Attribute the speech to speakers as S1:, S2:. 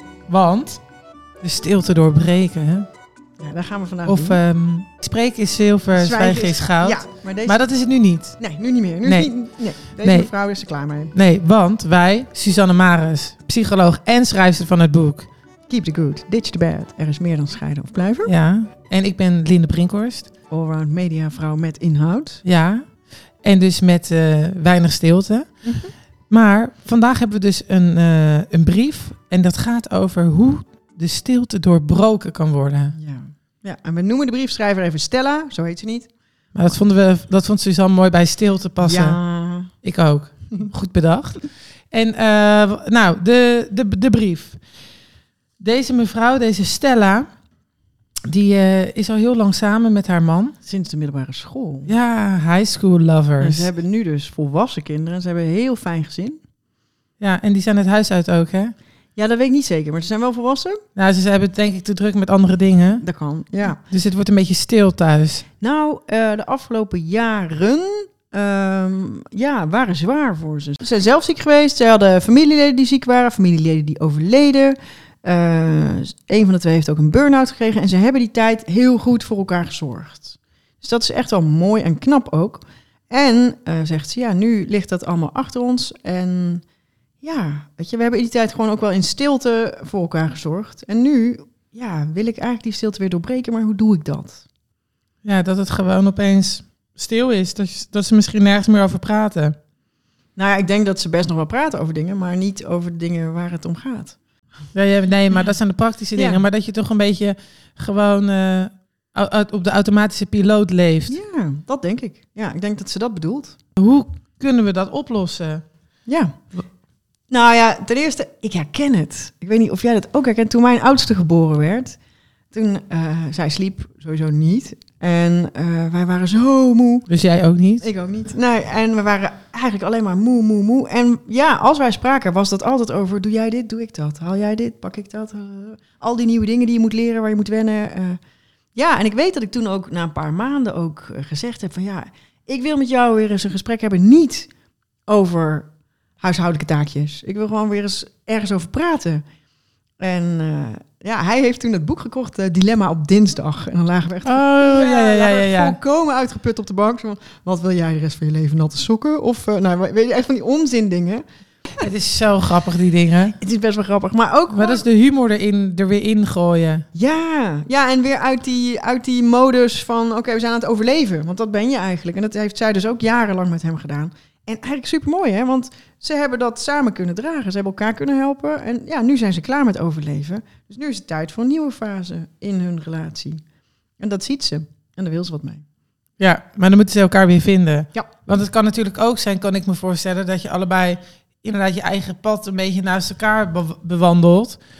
S1: Want de stilte doorbreken, hè?
S2: Ja, daar gaan we vandaag
S1: Of ehm spreken is zilver, zwijgen is goud.
S2: Ja, maar deze...
S1: Maar dat is het nu niet.
S2: Nee, nu niet meer. Nu
S1: Nee.
S2: Niet, nee. Deze
S1: Nee.
S2: mevrouw is er klaar mee.
S1: Nee, want wij, Suzanne Maris, psycholoog en schrijfster van het boek.
S2: Keep the good, ditch the bad. Er is meer dan scheiden of blijven.
S1: Ja. En ik ben Linde Brinkhorst.
S2: Allround mediavrouw met inhoud.
S1: Ja. En dus met eh, weinig stilte.
S2: Mhm.
S1: Maar vandaag hebben we dus een, eh, een brief. En dat gaat over hoe de stilte doorbroken kan worden.
S2: Ja. ja, en we noemen de briefschrijver even Stella. Zo heet ze niet.
S1: Maar dat vonden we, dat vond Suzanne mooi bij stilte passen.
S2: Ja.
S1: Ik ook. Goed bedacht. En eh, nou, de, de, de brief. Deze mevrouw, deze Stella, die eh, is al heel lang samen met haar man.
S2: Sinds de middelbare school.
S1: Ja, high school
S2: En
S1: lovers.
S2: ze hebben nu dus volwassen kinderen. Ze hebben een heel fijn gezin.
S1: Ja, en die zijn het huis uit ook, hè?
S2: Ja, dat weet ik niet zeker. Maar ze zijn wel volwassen.
S1: Nou, ze hebben het denk ik te druk met andere dingen.
S2: Dat kan, ja.
S1: Dus het wordt een beetje stil thuis.
S2: Nou, eh, de afgelopen jaren ehm, ja, waren zwaar voor ze. Ze zijn zelf ziek geweest. Ze hadden familieleden die ziek waren, familieleden die overleden. Eh, een van de twee heeft ook een burn-out gekregen. En ze hebben die tijd heel goed voor elkaar gezorgd. Dus dat is echt wel mooi en knap ook. En eh, zegt ze, ja, nu ligt dat allemaal achter ons. En ja, weet je, we hebben in die tijd gewoon ook wel in stilte voor elkaar gezorgd. En nu, ja, wil ik eigenlijk die stilte weer doorbreken. Maar hoe doe ik dat?
S1: Ja, dat het gewoon opeens stil is. Dat, je- dat ze misschien nergens meer over praten.
S2: Nou ja, ik denk dat ze best nog wel praten over dingen, maar niet over de dingen waar het om gaat.
S1: Nee, maar dat zijn de praktische
S2: Ja.
S1: dingen. Maar dat je toch een beetje gewoon eh, op de automatische piloot leeft.
S2: Ja, dat denk ik. Ja, ik denk dat ze dat bedoelt.
S1: Hoe kunnen we dat oplossen?
S2: Ja. Nou ja, ten eerste, ik herken het. Ik weet niet of jij dat ook herkent. Toen mijn oudste geboren werd, toen, eh zij sliep sowieso niet. En eh, wij waren zo moe.
S1: Dus jij ook niet?
S2: Ik ook niet. Nee, en we waren eigenlijk alleen maar moe, moe, moe. En ja, als wij spraken, was dat altijd over: doe jij dit, doe ik dat. Haal jij dit, pak ik dat. Eh, al die nieuwe dingen die je moet leren, waar je moet wennen. eh. ja, en ik weet dat ik toen ook na een paar maanden ook eh, gezegd heb: van ja, ik wil met jou weer eens een gesprek hebben, niet over huishoudelijke taakjes. Ik wil gewoon weer eens ergens over praten. En eh, ja, hij heeft toen het boek gekocht, eh, Dilemma op dinsdag. En dan lagen we echt
S1: Oh, ja, ja, ja, ja. ja.
S2: volkomen uitgeput op de bank. Zo wat wil jij de rest van je leven? Natte sokken? Of, eh, nou, weet je, echt van die onzin dingen.
S1: Het is zo grappig, die dingen.
S2: Het is best wel grappig. Maar ook
S1: Maar dat is de humor erin, er weer in gooien.
S2: Ja, ja, en weer uit die, uit die modus van, oké, we zijn aan het overleven. Want dat ben je eigenlijk. En dat heeft zij dus ook jarenlang met hem gedaan. En eigenlijk super mooi, hè? Want ze hebben dat samen kunnen dragen. Ze hebben elkaar kunnen helpen. En ja, nu zijn ze klaar met overleven. Dus nu is het tijd voor een nieuwe fase in hun relatie. En dat ziet ze. En daar wil ze wat mee.
S1: Ja, maar dan moeten ze elkaar weer vinden.
S2: Ja.
S1: Want het kan natuurlijk ook zijn, kan ik me voorstellen, dat je allebei inderdaad je eigen pad een beetje naast elkaar be- bewandelt.